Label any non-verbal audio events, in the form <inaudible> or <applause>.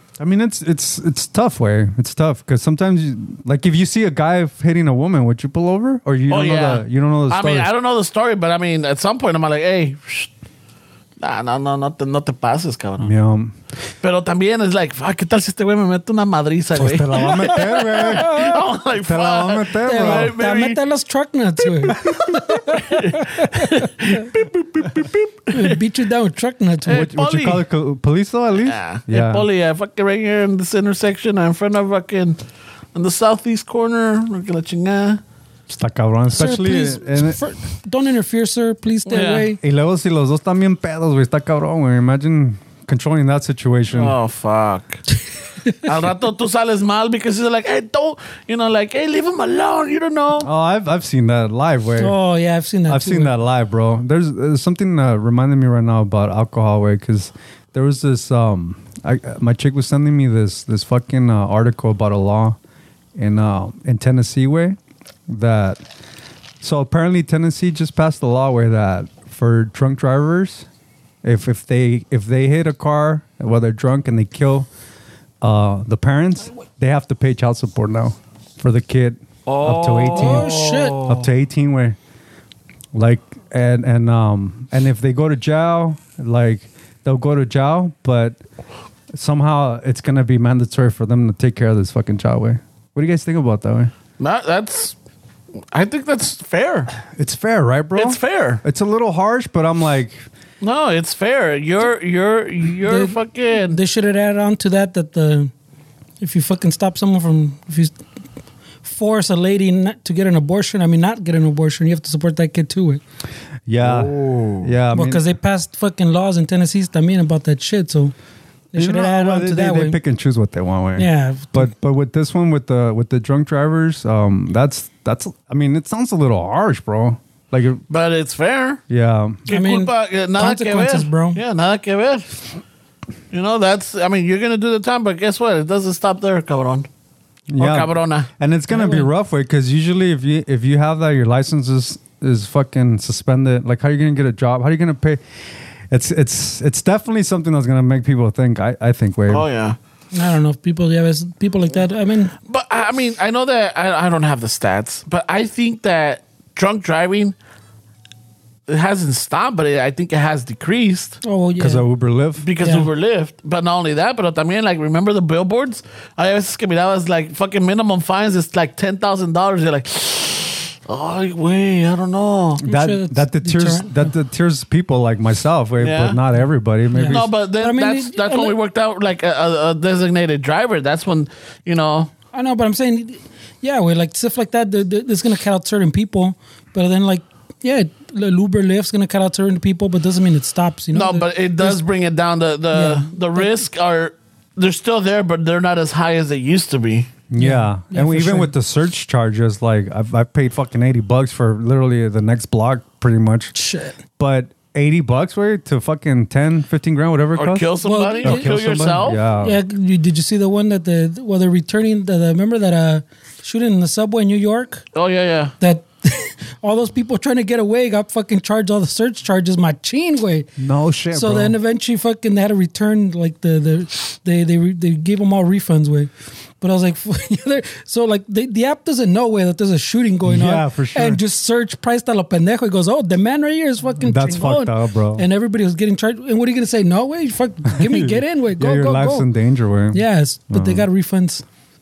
I mean, it's it's it's tough, way it's tough because sometimes you, like if you see a guy f- hitting a woman, would you pull over or you oh don't yeah, know the you don't know the I story? mean, I don't know the story, but I mean, at some point, I'm like, hey, shh, nah, no, no, no, te, no te pases, cabrón. Yeah. Pero también it's like, fuck, ¿qué tal si este güey me mete una madriza, güey? Te <laughs> la va a meter, güey. I'm like, Te la va a <laughs> fuck. meter, Te bro. Maybe- te meten los truck nuts, güey. Beat you down with truck nuts, Eh, güey. What, what you call it, co- police though? At least, Yeah, yeah. yeah. Bully, I fucking right here in this intersection, I'm in front of fucking in the southeast corner. Like la chingada. Está cabrón, Sir, especially. please, in- fir- don't interfere, sir. Please stay Yeah. away. y luego si los dos están bien pedos, güey, está cabrón, güey. Imagine controlling that situation. <laughs> Oh fuck. Al rato tú sales mal because he's like, hey, don't, you know, like, hey, leave him alone. You don't know. Oh, I've I've seen that live. Where Oh yeah, I've seen that. I've too, seen güey. that live, bro. There's uh, something uh, reminding me right now about alcohol, way because there was this. Um, I my chick was sending me this this fucking uh, article about a law in uh, in Tennessee, way that. So apparently, Tennessee just passed a law where that for drunk drivers, if if they if they hit a car while they're drunk and they kill uh, the parents, they have to pay child support now for the kid up to eighteen Oh shit! up to 18 where like and and um and if they go to jail like they'll go to jail but somehow it's gonna be mandatory for them to take care of this fucking child way what do you guys think about that way That- that's, I think that's fair. it's fair right bro It's fair. it's a little harsh but i'm like No, it's fair. You're, you're, you're They- fucking. They should have added on to that that the if you fucking stop someone from if you force a lady not to get an abortion, I mean not get an abortion, you have to support that kid too. It yeah Oh. yeah I mean- because they passed fucking laws in Tennessee también about that shit, so they You should know, have added well, on they, to they- that. they way. pick and choose what they want. Right? Yeah. But but with this one with the with the drunk drivers, um, that's that's. I mean, it sounds a little harsh, bro. Like, it- but it's fair. yeah, ¿Qué I mean, culpa? Eh, Nada que consequences, ver. bro. Yeah, nada que ver. You know, that's, I mean, you're going to do the time, but guess what? It doesn't stop there, cabrón. Oh, yeah. cabrona. And it's gonna Oh. be rough, way because usually if you if you have that, your license is is fucking suspended. Like, how you gonna get a job? How you gonna pay? it's it's it's definitely something that's gonna make people think. I I think way. Oh yeah. I don't know if people, yeah, there's people like that. I mean, But I I mean, I know that I, I don't have the stats, but I think that drunk driving it hasn't stopped, but it, I think it has decreased oh yeah, because of Uber Lyft. because Yeah. Uber Lyft. But not only that, but también like remember the billboards? I veces que miraba es like fucking minimum fines. It's like ten thousand dollars. You're like, <sighs> oh wait, I don't know. that sure that's that deters deterrent. that deters people like myself, way, Yeah. but not everybody. Maybe No, but then But I mean, that's it- that's when we worked out like a, a, a designated driver. That's when you know. I know, but I'm saying, yeah, we like stuff like that. th- th- It's gonna cut out certain people, but then like, yeah, the Uber Lyft's gonna cut out certain people, but doesn't mean it stops. You know, No, but it does bring it down. The the Mm-hmm. Yeah. the risk are they're still there, but they're not as high as they used to be. Yeah, Yeah, and for even sure. with the search charges, like I've, I paid fucking eighty bucks for literally the next block, pretty much. shit. But eighty bucks, wait, to fucking 10, 15 grand, whatever. it Or costs? kill somebody, Or or kill, somebody? yourself. Yeah. yeah, you, did you see the one that the well they're returning? The, the- remember that uh shooting in the subway in New York? Oh yeah, <laughs> yeah. That all those people trying to get away got fucking charged all the search charges. My chin way. No shit. So bro. then eventually, fucking, they had to return like the the they they re, they gave them all refunds way. But I was like, <laughs> they're- so like the, the app doesn't know way that there's a shooting going on. Yeah, for sure. And just search price de la pendejo. It goes, oh, the man right here is fucking. That's chingón." fucked up, bro. And everybody was getting charged. And what are you gonna say? No way, fuck, give me <laughs> get in way, go yeah, your go life's go. in danger, way. yes, but Mm. they got refunds.